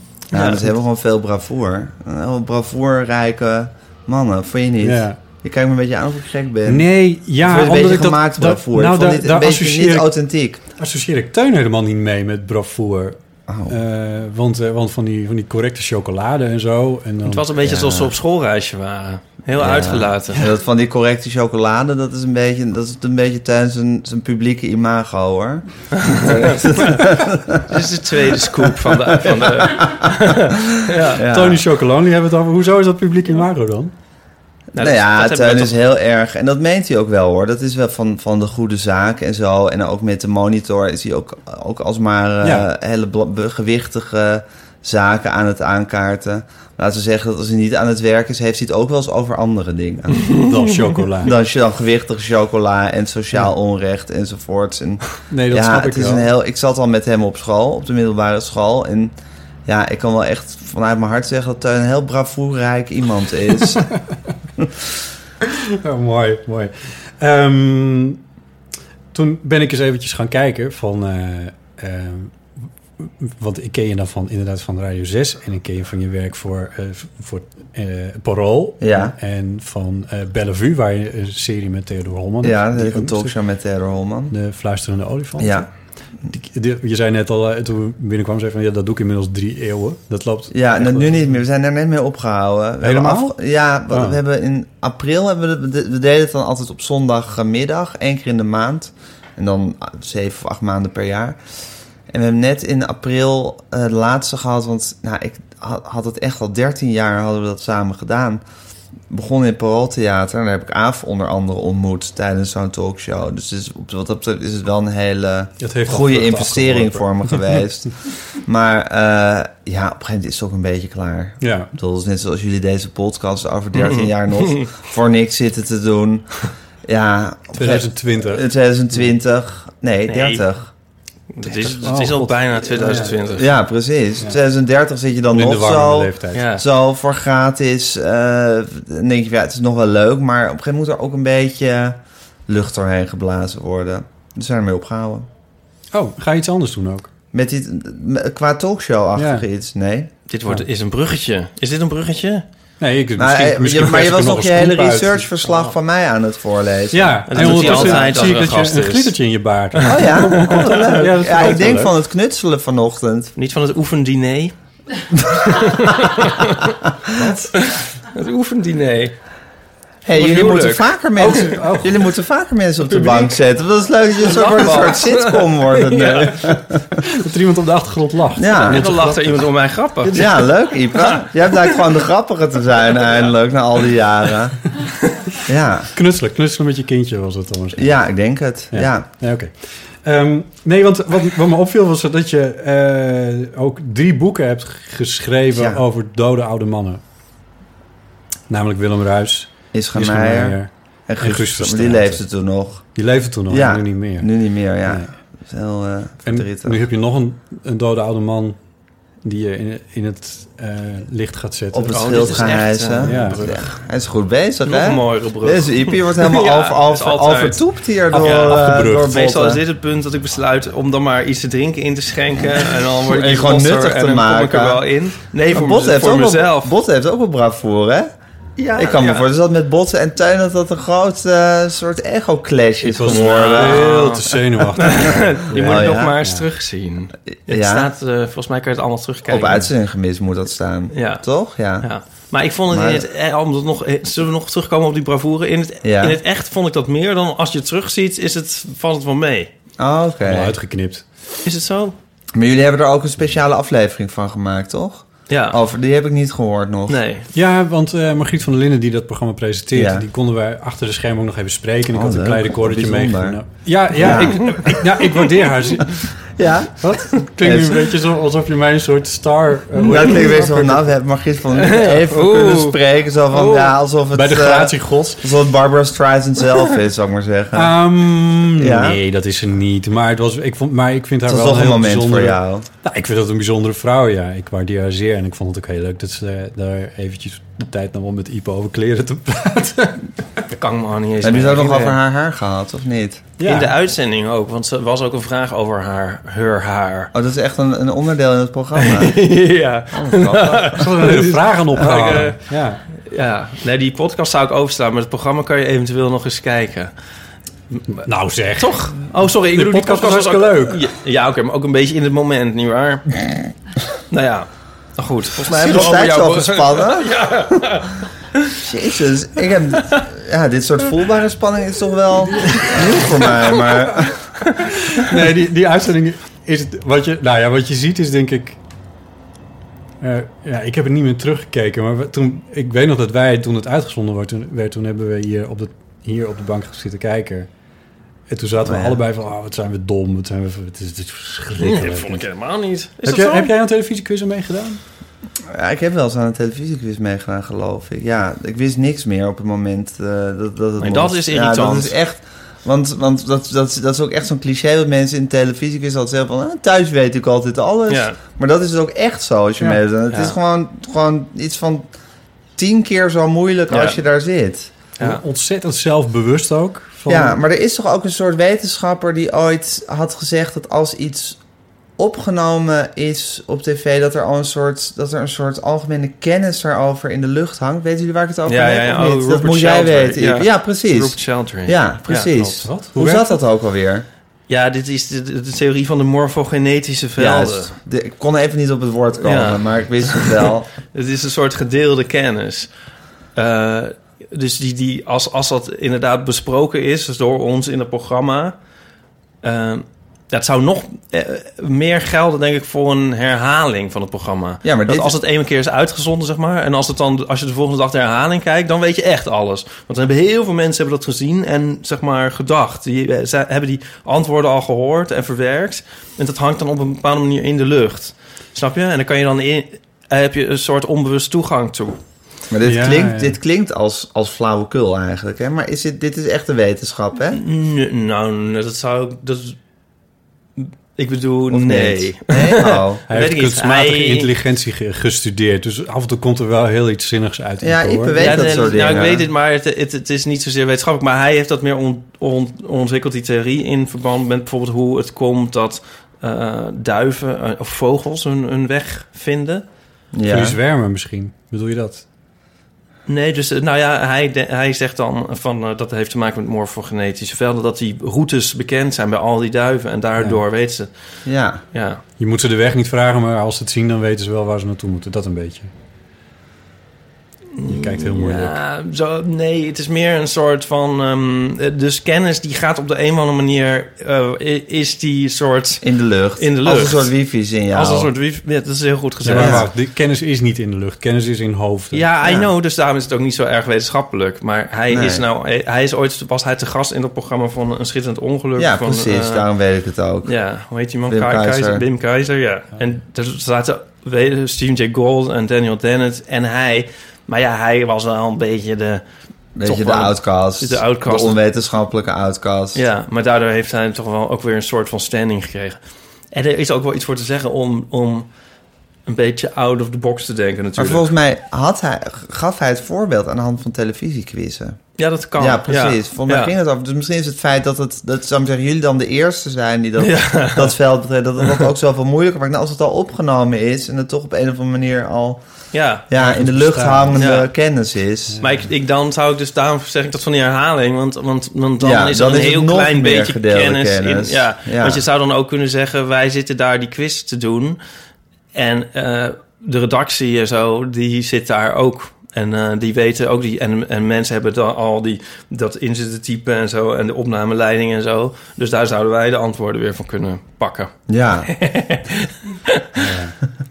Ja, dat hebben gewoon veel bravoer. Heel bravoerrijke mannen, vond je niet? Ja. Je kijkt me een beetje aan of ik gek ben. Nee, ik ja, vond het een omdat beetje ik dat, gemaakt dat- bravoer. nou, ik vond daar, dit daar een beetje associeer, niet ik, authentiek. associeer ik Teun helemaal niet mee met bravoer. Oh. Eh, want eh, want van, die, van die correcte chocolade en zo. En dan, Het was een beetje alsof ze op schoolreisje waren. Heel uitgelaten. Ja, dat van die correcte chocolade, dat is een beetje, dat is een beetje tijdens zijn, zijn publieke imago, hoor. Dit is de tweede scoop van de... Van de Ja. Tony Chocolonely hebben we het over. Hoezo is dat publiek in Maro dan? Nou, dat- ja, dat hebben we Teun toch- is heel erg. En dat meent hij ook wel hoor. Dat is wel van, van de goede zaak en zo. En ook met de monitor is hij ook, ook alsmaar eh Ja. hele bla- be- gewichtige zaken aan het aankaarten. Laten we zeggen dat als hij niet aan het werk is, heeft hij het ook wel eens over andere dingen. Dan chocola. Dan, is je dan gewichtige chocola en sociaal onrecht enzovoorts. En, Nee, dat ja, snap ik het is wel. een heel. Ik zat al met hem op school, op de middelbare school. En ja, ik kan wel echt vanuit mijn hart zeggen dat Teun een heel bravoerrijk iemand is. Ja, Oh, mooi, mooi. Ehm, toen ben ik eens eventjes gaan kijken van... eh, ehm, want ik ken je dan van, inderdaad van Radio 6... en ik ken je van je werk voor, eh, voor eh, Parool... Ja. en van eh Bellevue, waar je een serie met Theodor Holman... ja, die dat ik ook een een stuk- talkshow met Theodor Holman. De Fluisterende Olifant. Ja, Die- die- je zei net al, eh, toen we binnenkwam, zei je van... ja, dat doe ik inmiddels drie eeuwen. Dat loopt... ja echt nou, wel- nu niet meer. We zijn er net mee opgehouden. We hebben Helemaal? afge- ja, we, Ah. we hebben in april hebben we, de- we deden het dan altijd op zondagmiddag, één keer in de maand. En dan ah, zeven of acht maanden per jaar. En we hebben net in april eh, de laatste gehad, want nou, ik had, had het echt al 13 jaar hadden we dat samen gedaan. Begon in het Parooltheater en daar heb ik Aaf onder andere ontmoet tijdens zo'n talkshow. Dus het is, op wat dat betreft is het wel een hele Dat heeft al goede vruchten investering afgeworpen. voor me geweest. maar eh, ja, op een gegeven moment is het ook een beetje klaar. Ja. Ik bedoel, het is net zoals jullie deze podcast over 13 jaar nog voor niks zitten te doen. Ja, op een gegeven- 2020. 2020. Nee, 30. Het is, Oh, het is al bijna 2020. Ja, precies. 2030 zit je dan in de nog warme zo, leeftijd. Ja. zo voor gratis. eh, dan denk je, ja, het is nog wel leuk, maar op een gegeven moment moet er ook een beetje lucht doorheen geblazen worden. Dus zijn ermee opgehouden. Oh, ga je iets anders doen ook? Met dit, qua talkshow-achtige Ja. iets, nee. Dit wordt, is een bruggetje. Is dit een bruggetje? Nee, ik, Nou, misschien, eh, misschien je, maar je krijg was ik er nog je een hele scoop uit. researchverslag van mij aan het voorlezen. Ja, doet en hij ondertussen altijd als zie ik er een dat gast je een is. glittertje in je baard hebt. Oh ja? Ja, dat Ja, vind ik wel denk leuk. van het knutselen vanochtend. Niet van het oefendiner. Wat? Het oefendiner. Hey, Wat jullie, moeten huwelijk. vaker mensen, jullie moeten vaker mensen op de bank zetten. Dat is leuk. Het wordt een soort sitcom wordt het nu. Dat er iemand op de achtergrond lacht. Ja. En dan lacht er iemand om mijn grappen. Ja, leuk, Ipe. Jij blijkt gewoon de grappige te zijn eindelijk, na al die jaren. Ja, Knutselen, knutselen met je kindje was het dan misschien. ja ik denk het. Ja. Nee, oké. Ehm, nee, want wat, wat me opviel was dat je eh, ook drie boeken hebt geschreven Ja. over dode oude mannen. Namelijk Willem Ruis, Is gaan Ischa Meijer Meijer. en en Guus Guus. Die Verstraeten. leefde toen nog. Die leefde toen nog, Ja. nu niet meer. Nu niet meer, ja. Nee. Dat is heel eh, En verdrietig. nu heb je nog een, een dode oude man die je in, in het eh, licht gaat zetten. Op het Oh, dit schild is gaan echt, hijsen. eh, Ja. Ja, hij is goed bezig, Nog hè? een mooiere brug. Deze IP wordt helemaal Ja, al, al, is altijd. al vertoept hier door, ja, eh, afgebrugd. door Meestal is botten. dit het punt dat ik besluit om dan maar iets te drinken in te schenken. En dan word ik En die gewoon sponsor nuttig en te dan kom ik maken. er wel in. Nee, Maar voor, Bot mez- heeft, voor ook mezelf. wel, Bot heeft ook wel bravoer, hè? Ja, ik kan me ja. voorstellen dat met Botsen en Tuinen dat een groot eh, soort echo-clash is Het was geworden. heel te zenuwachtig. Je moet het Oh, nog ja. maar eens terugzien. Het Ja. staat, eh, volgens mij kan je het allemaal terugkijken. Op uitzending gemist moet dat staan. Ja. Toch? Ja. Ja. Maar ik vond het Maar- in het eh, om dat nog eh, zullen we nog terugkomen op die bravoure in het, Ja. in het echt vond ik dat meer dan als je het terugziet is het valt het wel mee. Oh, Oké. Helemaal uitgeknipt. Is het zo? Maar jullie hebben er ook een speciale aflevering van gemaakt, toch? Ja. Over, die heb ik niet gehoord nog. Nee. Ja, want eh, Margriet van der Linden, die dat programma presenteert... Ja. die konden wij achter de schermen ook nog even spreken. En ik Oh, had een leuk. klein recordertje Bijzonder. meegenomen. Ja, ja, Ja. Ik, ik, ja, ik waardeer haar. Ze- Ja? Wat? Klinkt nu een beetje zo, alsof je mij een soort star... eh, Dat klinkt best wel nou, we hebben Margriet van even kunnen spreken. Zo van, ja, alsof het... bij de eh, gratie gods. alsof het Barbara Streisand zelf is, zou ik maar zeggen. Ehm, Ja. Nee, dat is ze niet. Maar, het was, ik vond, maar ik vind haar Het was wel toch een heel moment bijzonder. voor jou. Nou, ik vind dat een bijzondere vrouw, ja. Ik waardeer haar zeer en ik vond het ook heel leuk dat ze eh, daar eventjes de tijd nam om met Ipo over kleren te praten. Dat kan ik me al niet eens Heb je het meer ook nog over herinneren. haar haar gehad, of niet? Ja. In de uitzending ook, want er was ook een vraag over haar, haar haar. Oh, dat is echt een, een onderdeel in het programma. Oh, ja. Ze hadden er vragen opgehangen. Ja, ja. ja. Nee, die podcast zou ik overslaan, maar het programma kan je eventueel nog eens kijken. Nou zeg. Toch? Oh, sorry. Ik De bedoel, die podcast podcast, was was ook hartstikke Ja, ja, oké, maar ook een beetje in het moment, nietwaar? nou ja, goed. Volgens mij Zie, hebben nog we over steeds jouw... al gespannen. Jezus, ik heb... Ja, dit soort voelbare spanning is toch wel nieuw voor mij, maar... Nee, die, die uitzending is het, wat je, nou ja, wat je ziet is denk ik, eh, ja, ik heb het niet meer teruggekeken, maar we- toen, ik weet nog dat wij toen het uitgezonden werd, toen, werd, toen hebben we hier op de, hier op de bank zitten kijken. En toen zaten Oh we ja. allebei van, oh, wat zijn we dom, wat zijn we, het is, het is Nee, verschrikkelijk. dat vond ik helemaal niet. Is heb, dat jij, zo? heb jij een televisiequiz er mee gedaan? Ja, ik heb wel eens aan een televisiequiz meegedaan, geloof ik. Ja, ik wist niks meer op het moment eh, dat, dat het Nee, moest. dat is Ja, dat irritant. is echt... Want, want dat, dat, dat is ook echt zo'n cliché dat mensen in televisiequiz altijd zeggen van... "Ah, thuis weet ik altijd alles. Ja. Maar dat is dus ook echt zo als je Ja. meedoet. Het Ja. is gewoon, gewoon iets van tien keer zo moeilijk Ja. als je daar zit. Ja. Ontzettend zelfbewust ook. Van, Ja, maar er is toch ook een soort wetenschapper die ooit had gezegd dat als iets opgenomen is op tv, dat er al een soort, dat er een soort algemene kennis daarover in de lucht hangt. Weten jullie waar ik het over Ja, heb? ja, ja. of Oh, niet? dat Rupert moet jij Sheldrake. weten. Iep. Ja, Ja. Robert precies. Sheldrake. Ja, klopt. precies. Wat? Hoe zat dat ook alweer? Ja, dit is de, de- de theorie van de morfogenetische velden. Juist. De- ik kon even niet op het woord komen, Ja. maar ik wist het wel. Het is een soort gedeelde kennis. Eh, dus die, die, als, als dat inderdaad besproken is dus door ons in het programma... eh, dat zou nog eh, meer gelden, denk ik, voor een herhaling van het programma. Ja, maar dat dit als is- het ene keer is uitgezonden, zeg maar... en als, het dan, als je de volgende dag de herhaling kijkt, dan weet je echt alles. Want dan hebben heel veel mensen hebben dat gezien en, zeg maar, gedacht. Die eh, ze hebben die antwoorden al gehoord en verwerkt. En dat hangt dan op een bepaalde manier in de lucht. Snap je? En dan kan je dan in, eh, heb je een soort onbewust toegang toe. Maar dit Ja, klinkt, ja. Dit klinkt als, als flauwekul eigenlijk. Hè? Maar is dit, dit is echt de wetenschap, hè? N- nou, dat zou... Dat, ik bedoel, Of nee. niet? Nee? Oh. Weet Hij heeft ik niet. kunstmatige Hij- intelligentie ge- gestudeerd. Dus af en toe komt er wel heel iets zinnigs uit. in Ja, voor. ik weet dat nee, soort nou, ik dingen. weet het, maar het, het, het is niet zozeer wetenschappelijk. Maar hij heeft dat meer on- on- ontwikkeld, die theorie, in verband met bijvoorbeeld hoe het komt dat eh, duiven eh, of vogels hun, hun weg vinden. Van Ja. die zwermen misschien. Bedoel je dat? Nee, dus eh, nou ja, hij, de- hij zegt dan van eh, dat heeft te maken met morfogenetische velden. Dat die routes bekend zijn bij al die duiven. En daardoor weten ze. Ja. Ja, Je moet ze de weg niet vragen, maar als ze het zien, dan weten ze wel waar ze naartoe moeten. Dat een beetje. Je kijkt heel moeilijk. Ja, zo, nee, het is meer een soort van. ehm, eh, dus kennis die gaat op de een of andere manier. eh, i- is die soort. In de lucht. In de Als een lucht. soort wifi-signaal. Als een soort. wief- Ja, dat is heel goed Ja, gezegd. maar Ja, wacht, de kennis is niet in de lucht. Kennis is in hoofden. I Ja. know. Dus daarom is het ook niet zo erg wetenschappelijk. Maar hij Nee. is nou. Hij is ooit. Was hij te gast in dat programma van een schitterend ongeluk? Ja, van, precies. eh, daarom weet ik het ook. Ja, hoe heet die man? Wim Ka- Keizer. Wim Keizer, ja. En er zaten we- Steven J. Gold en Daniel Dennett en hij. Maar ja, hij was wel een beetje de... Weet Toch je, de wel een- outcast. de outcast. De onwetenschappelijke outcast. Ja, maar daardoor heeft hij toch wel ook weer een soort van standing gekregen. En er is ook wel iets voor te zeggen om, om een beetje out of the box te denken Maar natuurlijk. volgens mij had hij, gaf hij het voorbeeld aan de hand van televisiequizzen. Ja, dat kan. Ja, precies. Volgens mij Ja. ging het over. Dus misschien is het feit dat, het, dat zou ik zeggen, jullie dan de eerste zijn die dat, Ja. dat veld betreden, dat het dat ook zoveel moeilijker maakt. Nou, als het al opgenomen is en het toch op een of andere manier al Ja. ja, in de lucht bestaan. hangende Ja. kennis is. Maar ik, ik dan zou ik dus daarom zeg ik dat van die herhaling, want, want, want dan Ja, is dan er een is het heel nog klein meer beetje gedeelde kennis, kennis. in. Ja, Ja. Want je zou dan ook kunnen zeggen, wij zitten daar die quiz te doen. En eh, de redactie en zo, die zit daar ook. En eh, die weten ook die. En, en mensen hebben dan al die dat inzettentype en zo. En de opnameleiding en zo. Dus daar zouden wij de antwoorden weer van kunnen pakken. Ja,